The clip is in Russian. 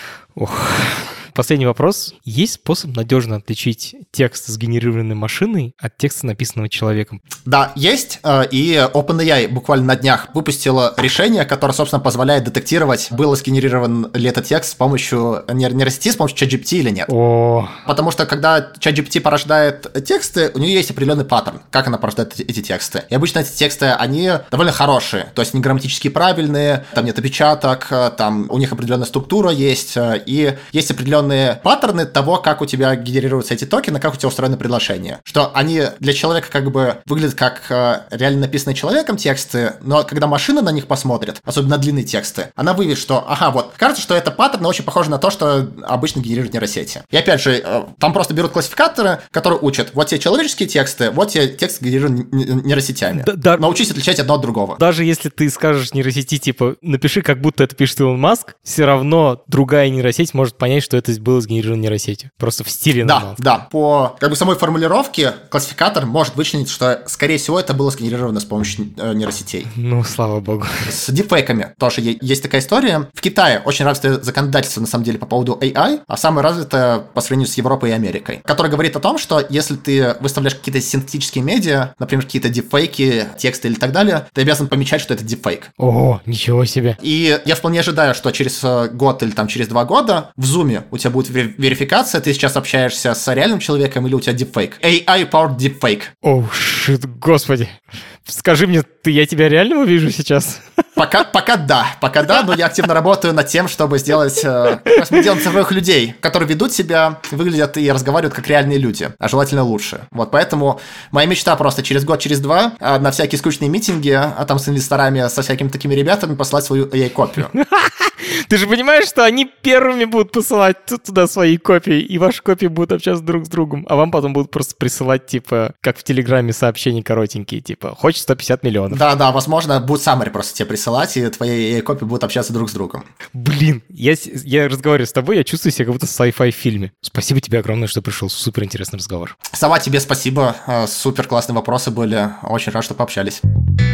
Ох. Последний вопрос. Есть способ надежно отличить текст, сгенерированный машиной, от текста, написанного человеком? Да, есть, э, и OpenAI буквально на днях выпустила решение, которое, собственно, позволяет детектировать, был сгенерирован ли этот текст с помощью нейр- нейросети, с помощью ChatGPT или нет. О, Потому что когда ChatGPT порождает тексты, у нее есть определенный паттерн, как она порождает эти, тексты. И обычно эти тексты, они довольно хорошие, то есть не грамматически правильные, там нет опечаток, э, там у них определенная структура есть, э, и есть определенные паттерны того, как у тебя генерируются эти токены, как у тебя устроено предложение. Что они для человека как бы выглядят как э, реально написанные человеком тексты, но когда машина на них посмотрит, особенно длинные тексты, она выведет, что, ага, вот, кажется, что это паттерн очень похож на то, что обычно генерируют нейросети. И опять же, э, там просто берут классификаторы, которые учат, вот те человеческие тексты, вот те тексты генерируют нейросетями. Да- да. Научись отличать одно от другого. даже если ты скажешь нейросети, типа, напиши, как будто это пишет Илон Маск, все равно другая нейросеть может понять, что это было сгенерировано нейросетью. Просто в стиле Да, Илона да. По как бы самой формулировке классификатор может вычленить, что, скорее всего, это было сгенерировано с помощью э, нейросетей. Ну, слава богу. С дипфейками тоже есть такая история. В Китае очень развитое законодательство, на самом деле, по поводу AI, а самое развитое по сравнению с Европой и Америкой, которое говорит о том, что если ты выставляешь какие-то синтетические медиа, например, какие-то дипфейки, тексты или так далее, ты обязан помечать, что это дипфейк. О, ничего себе. И я вполне ожидаю, что через э, год или там через два года в Zoom у тебя будет ве- верификация, ты сейчас общаешься с реальным человеком или у тебя дипфейк. AI-powered deepfake. О, шит, господи. Скажи мне, ты, я тебя реально вижу сейчас? Пока, пока да, пока да, но я активно работаю над тем, чтобы сделать, э, мы делаем цифровых людей, которые ведут себя, выглядят и разговаривают как реальные люди, а желательно лучше. Вот поэтому моя мечта просто через год, через два а, на всякие скучные митинги, а там с инвесторами, со всякими такими ребятами послать свою AI-копию. Ты же понимаешь, что они первыми будут посылать туда свои копии, и ваши копии будут общаться друг с другом, а вам потом будут просто присылать, типа, как в Телеграме сообщения коротенькие, типа, хочешь 150 миллионов. Да, да, возможно, будет summary просто тебе присылать, и твои AI-копии будут общаться друг с другом. Блин, я, я разговариваю с тобой, я чувствую себя как будто в sci-fi фильме. Спасибо тебе огромное, что пришел. Супер интересный разговор. Сова, тебе спасибо, э, супер классные вопросы были, очень рад, что пообщались.